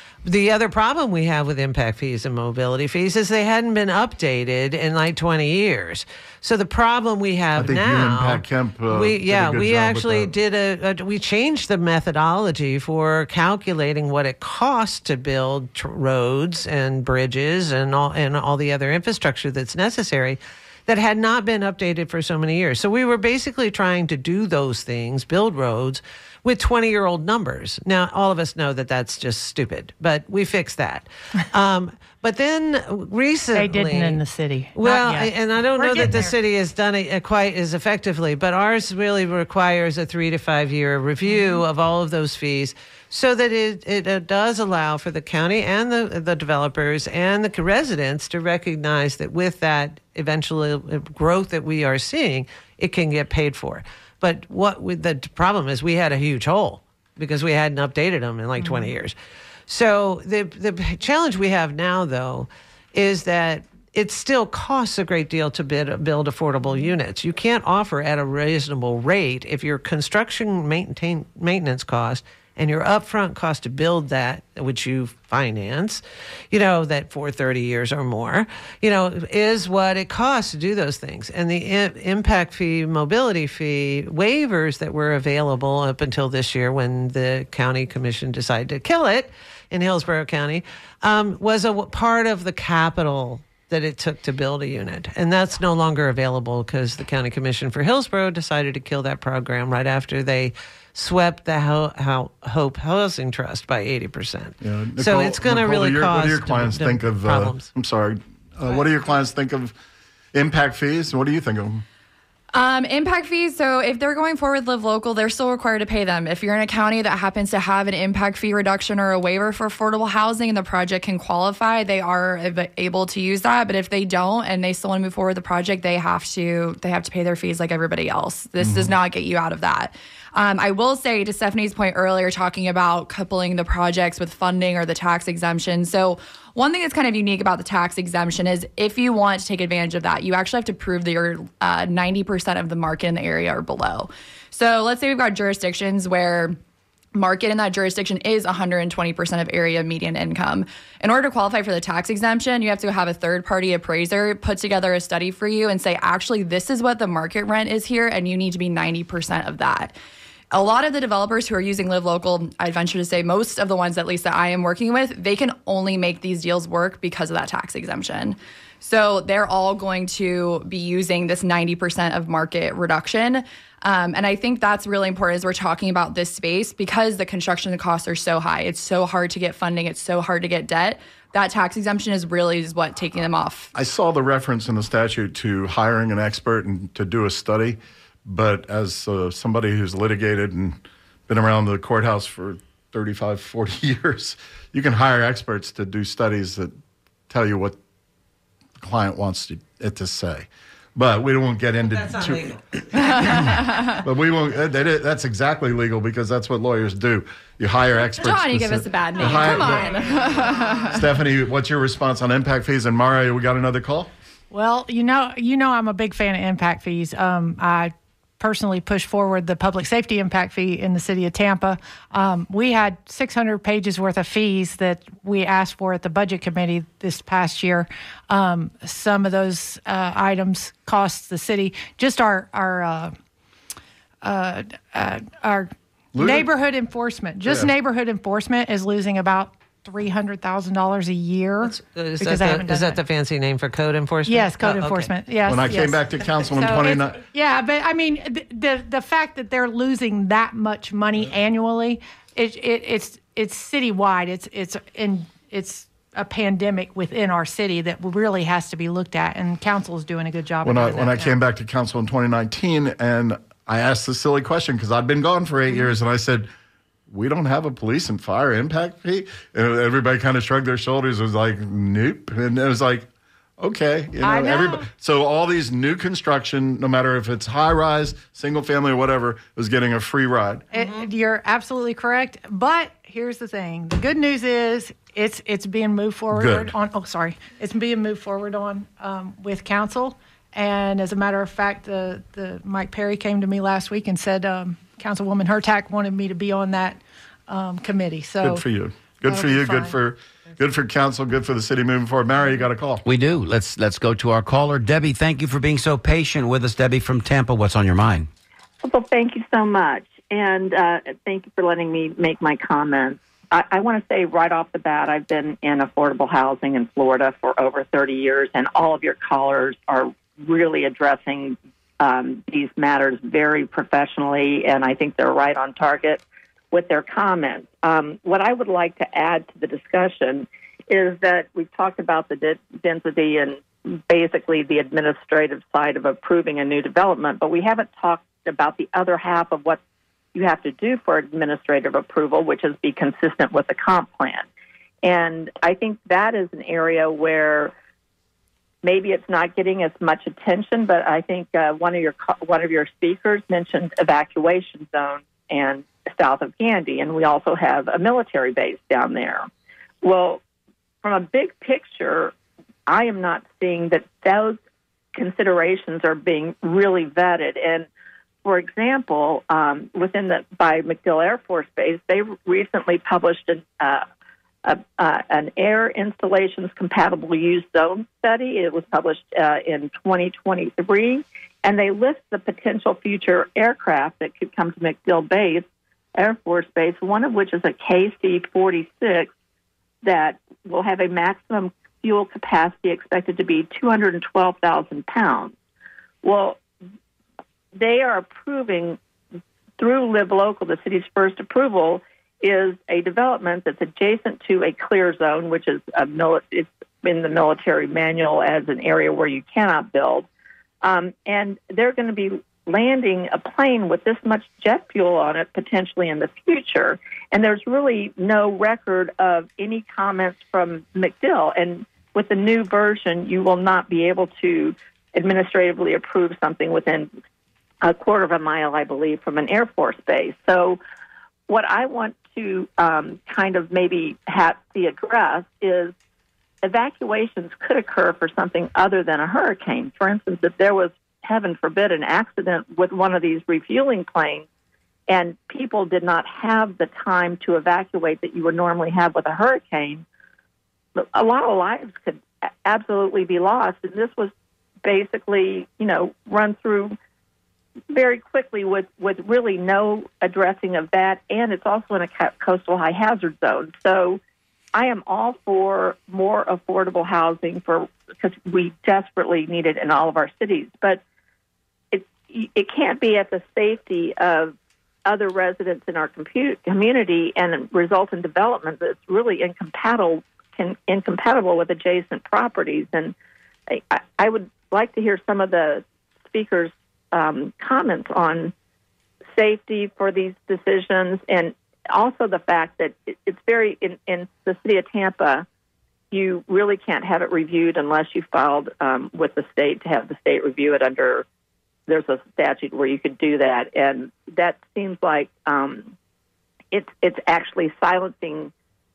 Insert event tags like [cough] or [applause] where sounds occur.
The other problem we have with impact fees and mobility fees is they hadn't been updated in like 20 years. So the problem we have think you and now, Kemp, uh, we a yeah, we actually did a, a we changed the methodology for calculating what it costs to build tr- roads and bridges and all and all the other infrastructure that's necessary that had not been updated for so many years. So we were basically trying to do those things, build roads with 20 year old numbers. Now, all of us know that that's just stupid, but we fixed that. [laughs] Um, but then recently. They didn't in the city. Well, and I don't We're know that the there. city has done it quite as effectively, but ours really requires a three to five year review Mm-hmm. of all of those fees so that it, it, uh does allow for the county and the, the developers and the residents to recognize that with that eventual uh, growth that we are seeing, it can get paid for. But what with the problem is we had a huge hole because we hadn't updated them in like mm-hmm. 20 years. So the the challenge we have now though is that it still costs a great deal to bid, build affordable units. You can't offer at a reasonable rate if your construction maintain, maintenance cost and your upfront cost to build that, which you finance, you know, that for 30 years or more, you know, is what it costs to do those things. And the I- impact fee, mobility fee waivers that were available up until this year when the county commission decided to kill it in Hillsborough County um, was a part of the capital that it took to build a unit. And that's no longer available because the County Commission for Hillsborough decided to kill that program right after they swept the Ho- Ho- Hope Housing Trust by 80%. Yeah, so it's going to really do your, cause What do your dem- clients dem- think of? Uh. I'm sorry. Uh, what do your clients think of impact fees? What do you think of them? Um, impact fees. So if they're going forward with Live Local, they're still required to pay them. If you're in a county that happens to have an impact fee reduction or a waiver for affordable housing and the project can qualify, they are able to use that. But if they don't and they still want to move forward with the project, they have to they have to pay their fees like everybody else. This does not get you out of that. Um, I will say to Stephanie's point earlier, talking about coupling the projects with funding or the tax exemption. So, one thing that's kind of unique about the tax exemption is if you want to take advantage of that, you actually have to prove that you're uh, 90% of the market in the area or below. So, let's say we've got jurisdictions where market in that jurisdiction is 120% of area median income. In order to qualify for the tax exemption, you have to have a third party appraiser put together a study for you and say, actually, this is what the market rent is here, and you need to be 90% of that. A lot of the developers who are using Live Local, I'd venture to say most of the ones at least that I am working with, they can only make these deals work because of that tax exemption. So they're all going to be using this 90% of market reduction. Um, and I think that's really important as we're talking about this space because the construction costs are so high. It's so hard to get funding, it's so hard to get debt. That tax exemption is really is what taking them off. I saw the reference in the statute to hiring an expert and to do a study, but as uh, somebody who's litigated and been around the courthouse for 35, 40 [laughs] years, you can hire experts to do studies that tell you what the client wants to, it to say. But we won't get into That's not too- legal. [laughs] But we won't. uh, That is, that's exactly legal because that's what lawyers do. You hire experts. John, you give sit- us a bad name. hire- Come on. [laughs] Stephanie, what's your response on impact fees? And Mario, we got another call. Well, you know, you know, I'm a big fan of impact fees. Um, I personally pushed forward the public safety impact fee in the city of Tampa. Um, we had 600 pages worth of fees that we asked for at the budget committee this past year. Um, some of those uh, items cost the city just our our uh, uh, uh, our neighborhood enforcement. Just Yeah. neighborhood enforcement is losing about. Three hundred thousand dollars a year Is because that, I haven't the, is done that the fancy name for code enforcement? Yes, code Oh, okay. enforcement. Yes. When I yes. came back to council in So 29. it's- yeah, but I mean, the, the the fact that they're losing that much money annually, it, it it's it's citywide. It's it's in it's a pandemic within our city that really has to be looked at, and council is doing a good job. when I when that I now. came back to council in 2019, and I asked the silly question because I'd been gone for 8 Mm-hmm. years, and I said, "We don't have a police and fire impact fee," and everybody kind of shrugged their shoulders. It was like, "Nope," and it was like. Okay, you know, know. everybody. So all these new construction, no matter if it's high rise, single family, or whatever, was getting a free ride. It, you're absolutely correct. But here's the thing: the good news is it's it's being moved forward Good. on. Oh, sorry, it's being moved forward on um, with council. And as a matter of fact, the the Mike Perry came to me last week and said um, Councilwoman Hurtak wanted me to be on that um, committee. So Good for you. Good for be you. Good for good for council. Good for the city moving forward. Mary, you got a call. We do. Let's let's go to our caller, Debbie. Thank you for being so patient with us, Debbie from Tampa. What's on your mind? Well, thank you so much. And uh, thank you for letting me make my comments. I, I want to say right off the bat, I've been in affordable housing in Florida for over 30 years, and all of your callers are really addressing um, these matters very professionally, and I think they're right on target with their comments. Um, what I would like to add to the discussion is that we've talked about the de- density and basically the administrative side of approving a new development, but we haven't talked about the other half of what you have to do for administrative approval, which is be consistent with the comp plan. And I think that is an area where maybe it's not getting as much attention, but I think uh, one of your one of your speakers mentioned evacuation zones and south of Gandy, and we also have a military base down there. Well, from a big picture, I am not seeing that those considerations are being really vetted. And for example, um, within the by MacDill Air Force Base, they recently published an, uh, a, uh, an air installations compatible use zone study. It was published uh, in 2023, and they list the potential future aircraft that could come to MacDill Base Air Force Base. One of which is a KC-46 that will have a maximum fuel capacity expected to be 212,000 pounds. Well, they are approving through Live Local, the city's first approval is a development that's adjacent to a clear zone, which is a mili- it's in the military manual as an area where you cannot build. um, and they're going to be landing a plane with this much jet fuel on it potentially in the future. And there's really no record of any comments from MacDill. And with the new version, you will not be able to administratively approve something within a quarter of a mile, I believe, from an Air Force base. So, what I want to um, kind of maybe have the address is evacuations could occur for something other than a hurricane. For instance, if there was, heaven forbid, an accident with one of these refueling planes and people did not have the time to evacuate that you would normally have with a hurricane, a lot of lives could absolutely be lost. And this was basically, you know, run through very quickly with, with really no addressing of that. And it's also in a coastal high hazard zone. So I am all for more affordable housing for because we desperately need it in all of our cities. But it, can't be at the safety of other residents in our community and result in development that's really incompatible can, incompatible with adjacent properties. And I, I would like to hear some of the speakers' um, comments on safety for these decisions and also the fact that it, it's very in, in the city of Tampa. You really can't have it reviewed unless you filed um, with the state to have the state review it under. There's a statute where you could do that, and that seems like um, it's it's actually silencing